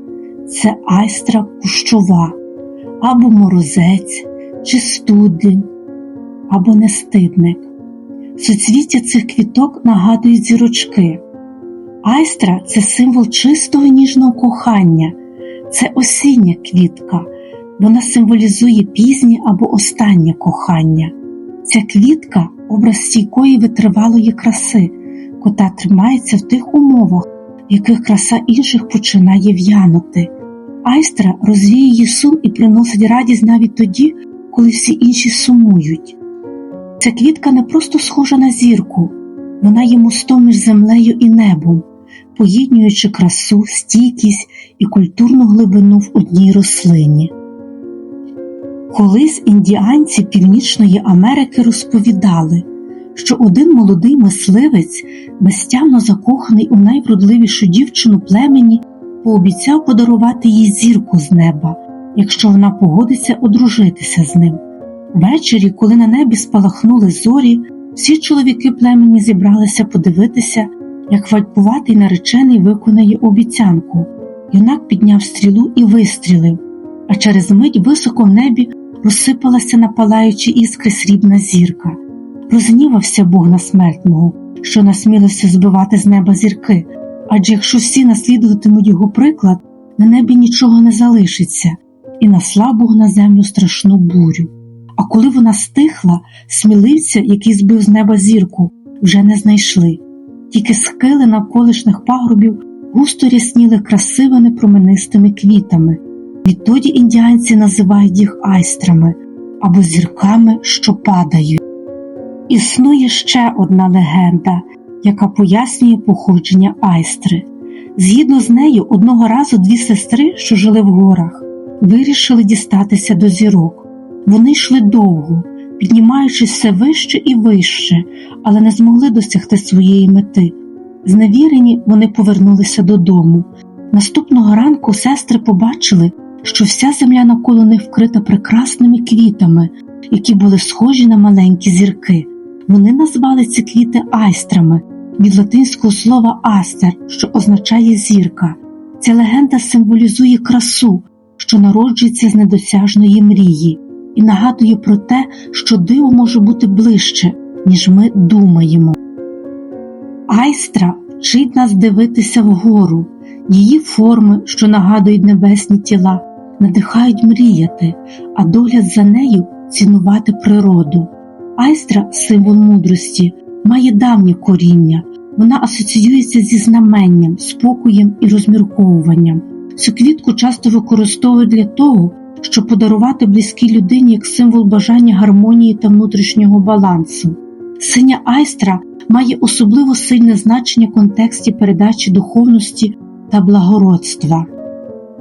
Це айстра кущова, або морозець, чи студень, або нестидник. Суцвіття цих квіток нагадують зірочки. Айстра це символ чистого ніжного кохання, це осіння квітка, вона символізує пізнє або останнє кохання. Ця квітка образ стійкої витривалої краси, кота тримається в тих умовах, в яких краса інших починає в'янути. Айстра розвіє її сум і приносить радість навіть тоді, коли всі інші сумують. Ця квітка не просто схожа на зірку, вона є мостом між землею і небом, поєднуючи красу, стійкість і культурну глибину в одній рослині. Колись індіанці Північної Америки розповідали, що один молодий мисливець, безтямно закоханий у найвродливішу дівчину племені, пообіцяв подарувати їй зірку з неба, якщо вона погодиться одружитися з ним. Ввечері, коли на небі спалахнули зорі, всі чоловіки племені зібралися подивитися, як вальпуватий наречений виконає обіцянку. Юнак підняв стрілу і вистрілив, а через мить високо в небі розсипалася на палаючі іскри срібна зірка. Розгнівався Бог на смертного, що насмілився збивати з неба зірки, адже якщо всі наслідуватимуть його приклад, на небі нічого не залишиться, і наслав Бог на землю страшну бурю. А коли вона стихла, сміливця, який збив з неба зірку, вже не знайшли. Тільки схили навколишніх пагорбів густо рясніли красивими променистими квітами. Відтоді індіанці називають їх айстрами або зірками, що падають. Існує ще одна легенда, яка пояснює походження айстри. Згідно з нею, одного разу дві сестри, що жили в горах, вирішили дістатися до зірок. Вони йшли довго, піднімаючись все вище і вище, але не змогли досягти своєї мети. Зневірені, вони повернулися додому. Наступного ранку сестри побачили, що вся земля навколо них вкрита прекрасними квітами, які були схожі на маленькі зірки. Вони назвали ці квіти айстрами від латинського слова астер, що означає зірка. Ця легенда символізує красу, що народжується з недосяжної мрії, і нагадує про те, що диво може бути ближче, ніж ми думаємо. Айстра вчить нас дивитися вгору, її форми, що нагадують небесні тіла, надихають мріяти, а догляд за нею цінувати природу. Айстра символ мудрості, має давнє коріння, вона асоціюється зі знаменням, спокоєм і розмірковуванням. Цю квітку часто використовують для того, щоб подарувати близькій людині як символ бажання гармонії та внутрішнього балансу. Синя айстра має особливо сильне значення в контексті передачі духовності та благородства.